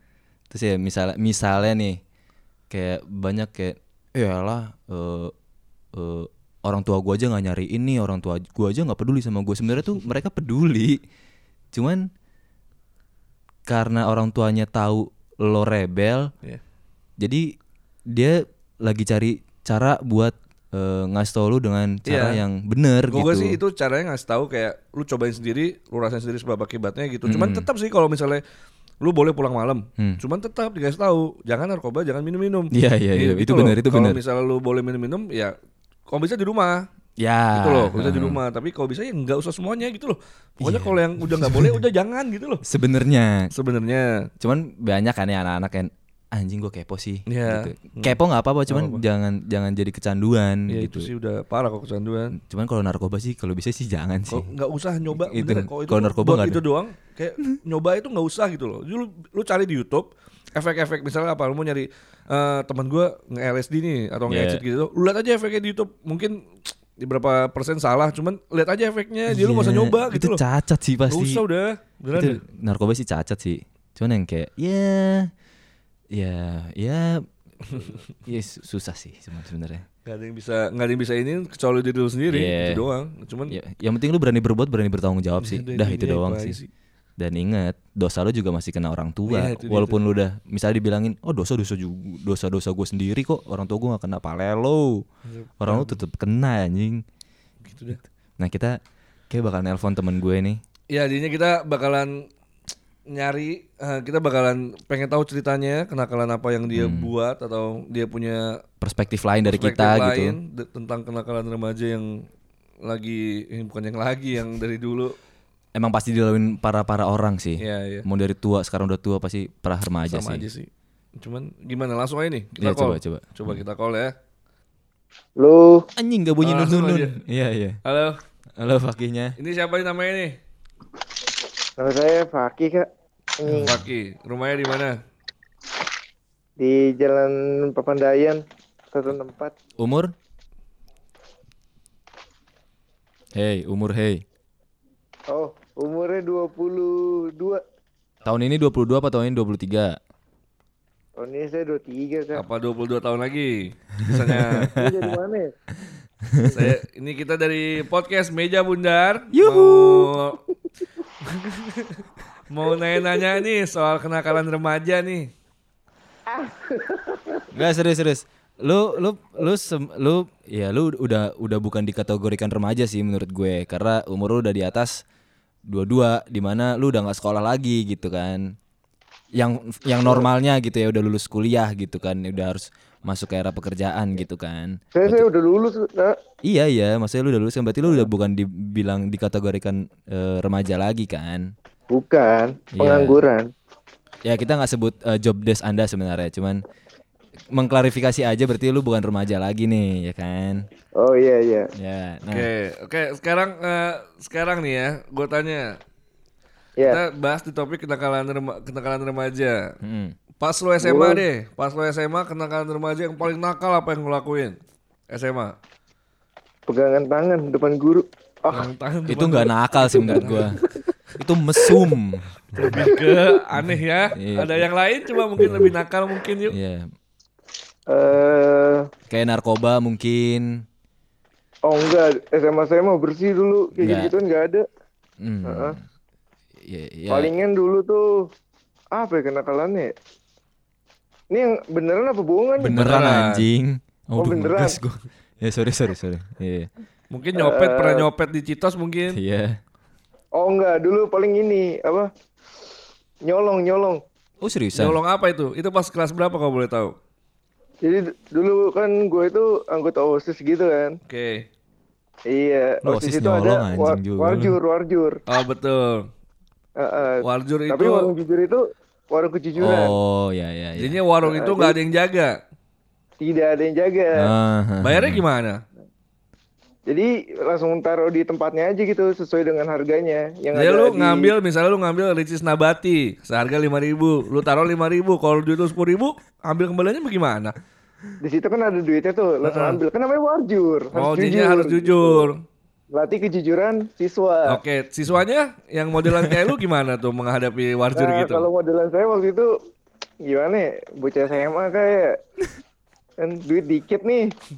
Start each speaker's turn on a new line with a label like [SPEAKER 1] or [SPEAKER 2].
[SPEAKER 1] Terus ya misalnya misalnya nih kayak banyak kayak iyalah eh eh, orang tua gua aja nggak nyari ini, orang tua gua aja nggak peduli sama gua. Sebenarnya tuh mereka peduli. Cuman karena orang tuanya tahu lo rebel,
[SPEAKER 2] Iya.
[SPEAKER 1] jadi dia lagi cari cara buat eh, ngasih tau lu dengan cara
[SPEAKER 2] Iya.
[SPEAKER 1] yang bener
[SPEAKER 2] Gue
[SPEAKER 1] gitu.
[SPEAKER 2] sih itu caranya ngasih tahu kayak lu cobain sendiri, lu rasain sendiri sebab akibatnya gitu. Cuman tetap sih kalau misalnya lu boleh pulang malam, cuman tetap dikasih tahu jangan narkoba, jangan minum-minum.
[SPEAKER 1] Hmm.
[SPEAKER 2] Gitu
[SPEAKER 1] Iya, iya, iya. Itu
[SPEAKER 2] loh.
[SPEAKER 1] benar, itu
[SPEAKER 2] Kalau
[SPEAKER 1] benar.
[SPEAKER 2] misalnya lu boleh minum-minum, ya kalau bisa di rumah.
[SPEAKER 1] Ya.
[SPEAKER 2] Gitu loh, kalau
[SPEAKER 1] ah,
[SPEAKER 2] bisa di rumah. Tapi kalau bisa ya nggak usah semuanya gitu loh.
[SPEAKER 1] Iya.
[SPEAKER 2] Pokoknya kalau yang udah nggak boleh, udah jangan gitu loh.
[SPEAKER 1] Sebenarnya
[SPEAKER 2] Sebenarnya
[SPEAKER 1] cuman banyak kan ya anak-anak yang anjing gue kepo sih
[SPEAKER 2] Iya.
[SPEAKER 1] gitu. kepo nggak apa-apa cuman jangan jangan jadi kecanduan
[SPEAKER 2] ya
[SPEAKER 1] gitu
[SPEAKER 2] itu sih udah parah kok kecanduan.
[SPEAKER 1] cuman kalau narkoba sih kalau bisa sih jangan sih
[SPEAKER 2] Kok nggak usah nyoba
[SPEAKER 1] Itu,
[SPEAKER 2] beneran. Kalau itu
[SPEAKER 1] kalau narkoba
[SPEAKER 2] buat
[SPEAKER 1] nggak ada.
[SPEAKER 2] itu doang kayak nyoba itu nggak usah gitu loh. Jadi Lu lu cari di YouTube efek-efek misalnya apa lu mau nyari eh teman gua nge LSD nih atau nge
[SPEAKER 1] Yeah.
[SPEAKER 2] acid gitu. Lu lihat aja efeknya di YouTube. Mungkin di berapa persen salah, cuman lihat aja efeknya. Jadi lu nggak usah
[SPEAKER 1] Iya,
[SPEAKER 2] nyoba gitu loh.
[SPEAKER 1] itu cacat sih
[SPEAKER 2] Nggak
[SPEAKER 1] pasti
[SPEAKER 2] usah udah. Beneran ya?
[SPEAKER 1] itu
[SPEAKER 2] deh.
[SPEAKER 1] narkoba sih cacat sih cuman yang kayak ya ya ya ya su- susah sih cuman sebenarnya
[SPEAKER 2] Gak ada yang bisa nggak ada yang bisa ini kecuali diri lu sendiri
[SPEAKER 1] Yeah.
[SPEAKER 2] itu doang. Cuman
[SPEAKER 1] ya, yang penting lu berani berbuat berani bertanggung jawab sih
[SPEAKER 2] Iya,
[SPEAKER 1] dah
[SPEAKER 2] iya,
[SPEAKER 1] itu
[SPEAKER 2] iya,
[SPEAKER 1] doang
[SPEAKER 2] iya,
[SPEAKER 1] sih
[SPEAKER 2] sih.
[SPEAKER 1] dan ingat dosa lu juga masih kena orang tua
[SPEAKER 2] Iya, itu dia,
[SPEAKER 1] walaupun lu udah misalnya dibilangin oh dosa dosa dosa dosa gue sendiri kok orang tua gue gak kena pale lo orang lu tetep kena anjing
[SPEAKER 2] Iya, gitu deh.
[SPEAKER 1] nah kita kayak bakal nelpon temen gue nih
[SPEAKER 2] Ya, jadinya kita bakalan nyari, eh, kita bakalan pengen tahu ceritanya kenakalan apa yang dia
[SPEAKER 1] Hmm.
[SPEAKER 2] buat atau dia punya
[SPEAKER 1] perspektif lain dari
[SPEAKER 2] perspektif
[SPEAKER 1] kita gitu
[SPEAKER 2] lain de- tentang kenakalan remaja yang lagi, eh, bukan yang lagi, yang dari dulu.
[SPEAKER 1] emang pasti dilaluin para para orang sih
[SPEAKER 2] Iya, iya,
[SPEAKER 1] mau dari tua sekarang udah tua pasti pra remaja
[SPEAKER 2] sama aja
[SPEAKER 1] Iya sih
[SPEAKER 2] sih. Cuman gimana langsung aja nih
[SPEAKER 1] Iya,
[SPEAKER 2] kita call.
[SPEAKER 1] coba coba
[SPEAKER 2] Coba kita call ya.
[SPEAKER 3] Lu
[SPEAKER 1] anjing gak bunyi nun
[SPEAKER 2] Langsung
[SPEAKER 1] nun
[SPEAKER 2] aja.
[SPEAKER 1] iya iya
[SPEAKER 2] Halo,
[SPEAKER 1] halo fakihnya
[SPEAKER 2] ini siapa nih namanya nih?
[SPEAKER 3] kalau saya Faki Kak Ini
[SPEAKER 2] Faki. Rumahnya di mana?
[SPEAKER 3] di Jalan Papandayan 164
[SPEAKER 1] umur Hey, umur hey.
[SPEAKER 3] Oh, umurnya 22.
[SPEAKER 1] Tahun ini 22 apa tahun ini 23?
[SPEAKER 3] Tahun Oh, ini saya 23, Kak.
[SPEAKER 2] Apa 22 tahun lagi? Misalnya
[SPEAKER 3] Lu dari mana ya?
[SPEAKER 2] Saya ini kita dari podcast Meja Bundar. Mau mau nanya-nanya nih soal kenakalan remaja nih.
[SPEAKER 1] Enggak serius serius. Lu lu lu sem- lu ya lu udah udah bukan dikategorikan remaja sih menurut gue karena umur lu udah di atas 22 di mana lu udah nggak sekolah lagi gitu kan. Yang yang normalnya gitu ya udah lulus kuliah gitu kan, udah harus masuk ke era pekerjaan gitu kan.
[SPEAKER 3] Saya saya udah lulus, Kak.
[SPEAKER 1] Iya iya, maksudnya lu udah lulus kan berarti lu udah bukan dibilang dikategorikan eh, remaja lagi kan.
[SPEAKER 3] Bukan,
[SPEAKER 1] Iya.
[SPEAKER 3] pengangguran.
[SPEAKER 1] Ya kita nggak sebut eh, job desk Anda sebenarnya, cuman mengklarifikasi aja berarti lu bukan remaja lagi nih, ya kan?
[SPEAKER 3] Oh iya iya.
[SPEAKER 1] Ya.
[SPEAKER 2] Oke,
[SPEAKER 1] Nah,
[SPEAKER 2] oke. Sekarang eh, sekarang nih ya, gue tanya.
[SPEAKER 3] Ya,
[SPEAKER 2] Kita bahas di topik kenakalan rema- kenakalan remaja.
[SPEAKER 1] mm.
[SPEAKER 2] Pas lu SMA deh, pas lu SMA kenakalan remaja yang paling nakal apa yang lu lakuin? SMA.
[SPEAKER 3] pegangan tangan depan guru. Oh,
[SPEAKER 2] Yang tangan
[SPEAKER 1] itu nggak nakal sih menurut gua. itu mesum.
[SPEAKER 2] lebih ke aneh ya.
[SPEAKER 1] Iya.
[SPEAKER 2] Ada yang lain cuma mungkin lebih nakal mungkin yuk.
[SPEAKER 1] Iya.
[SPEAKER 3] eh
[SPEAKER 1] Kayak narkoba mungkin.
[SPEAKER 3] oh enggak, SMA saya mau bersih dulu. Kayak
[SPEAKER 1] Enggak.
[SPEAKER 3] gitu-gituan enggak ada.
[SPEAKER 1] Hmm.
[SPEAKER 3] Heeh.
[SPEAKER 1] Ya, ya.
[SPEAKER 3] Palingan dulu tuh apa ya kenakalannya? ya? Ini yang beneran apa bohongan? nih?
[SPEAKER 1] Beneran
[SPEAKER 2] Beneran.
[SPEAKER 1] anjing.
[SPEAKER 3] Oh,
[SPEAKER 1] Aduh,
[SPEAKER 3] beneran.
[SPEAKER 1] ngegas gua. Ya sorry sorry sorry. Iya.
[SPEAKER 2] Mungkin nyopet pernah
[SPEAKER 3] Eh.
[SPEAKER 2] nyopet di Citos mungkin.
[SPEAKER 1] Iya.
[SPEAKER 3] Oh enggak, dulu paling ini apa? Nyolong, nyolong.
[SPEAKER 1] Oh seriusan?
[SPEAKER 2] Nyolong apa itu? Itu pas kelas berapa kalau boleh tahu?
[SPEAKER 3] Jadi d- dulu kan gue itu anggota OSIS gitu kan.
[SPEAKER 2] Oke.
[SPEAKER 3] Iya,
[SPEAKER 1] Lu OSIS nyolong, anjing
[SPEAKER 3] war-
[SPEAKER 1] juga lu.
[SPEAKER 3] warjur, warjur.
[SPEAKER 2] Oh betul.
[SPEAKER 3] Heeh.
[SPEAKER 2] Warjur
[SPEAKER 3] Tapi
[SPEAKER 2] itu
[SPEAKER 3] warung jujur itu warung kejujuran.
[SPEAKER 1] Oh ya ya ya.
[SPEAKER 2] jadinya warung
[SPEAKER 3] Iya.
[SPEAKER 2] itu nggak ada yang jaga.
[SPEAKER 3] Tidak ada yang jaga.
[SPEAKER 1] Ah,
[SPEAKER 2] Bayarnya gimana?
[SPEAKER 3] Jadi langsung taruh di tempatnya aja gitu sesuai dengan harganya. Yang
[SPEAKER 2] Jadi Ya,
[SPEAKER 3] ada
[SPEAKER 2] lu
[SPEAKER 3] di-
[SPEAKER 2] ngambil misalnya lu ngambil ricis nabati seharga 5000 lu taruh 5000 kalau duit lu 10000 ambil kembaliannya bagaimana?
[SPEAKER 3] di situ kan ada duitnya tuh, langsung ambil. Kan namanya warjur.
[SPEAKER 2] Ah. Oh, jadinya harus jujur.
[SPEAKER 3] Latih kejujuran siswa.
[SPEAKER 2] Oke, siswanya yang modelan kayak lu gimana tuh menghadapi warjur
[SPEAKER 3] Nah,
[SPEAKER 2] gitu?
[SPEAKER 3] Kalau modelan saya waktu itu gimana ya? Bocah SMA kayak kan duit dikit nih.